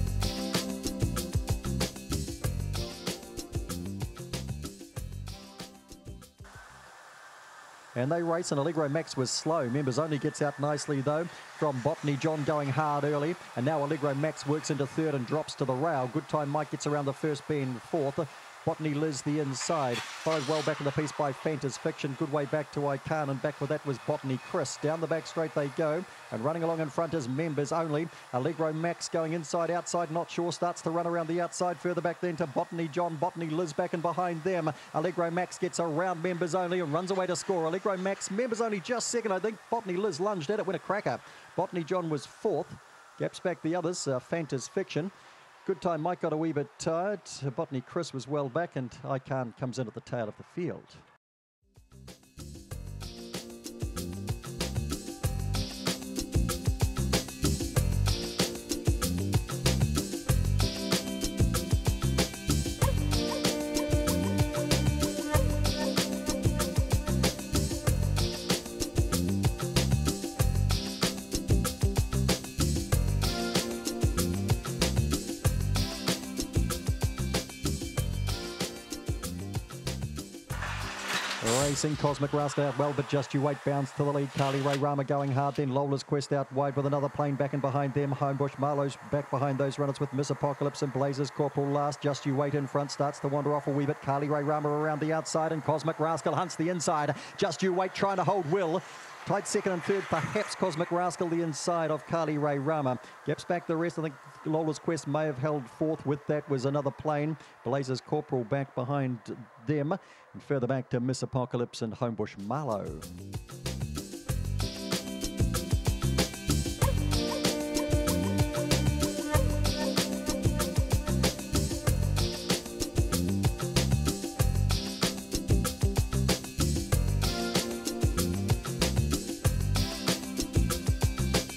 And they race and Allegro Max was slow. Members only gets out nicely though from Botany John going hard early and now Allegro Max works into third and drops to the rail. Good time Mike gets around the first bend fourth. Botany Liz the inside. Followed well back in the piece by Fantas Fiction. Good way back to Ican and back with that was Botany Chris. Down the back straight they go and running along in front is members only. Allegro Max going inside outside not sure starts to run around the outside further back then to Botany John. Botany Liz back and behind them. Allegro Max gets around members only and runs away to score. Allegro Max members only just second I think. Botany Liz lunged at it went a cracker. Botany John was fourth. Gaps back the others. Uh, Fantas Fiction. Good time. Mike got a wee bit tired. Botany Chris was well back, and Ican comes in at the tail of the field. Racing, Cosmic Rust out well, but just you wait, bounce to the lead. Carly Ray Rama going hard, then Lola's Quest out wide with another plane back and behind them. Homebush Marlowe's back behind those runners with Miss Apocalypse and Blazers. Corporal last, just you wait in front, starts to wander off a wee bit. Carly Ray Rama around the outside, and Cosmic Rascal hunts the inside. Just you wait, trying to hold Will. Tight second and third, perhaps Cosmic Rascal the inside of Carly Ray Rama. Gaps back the rest. I think Lola's Quest may have held fourth with that was another plane. Blazers Corporal back behind them. And further back to Miss Apocalypse and Homebush Marlowe.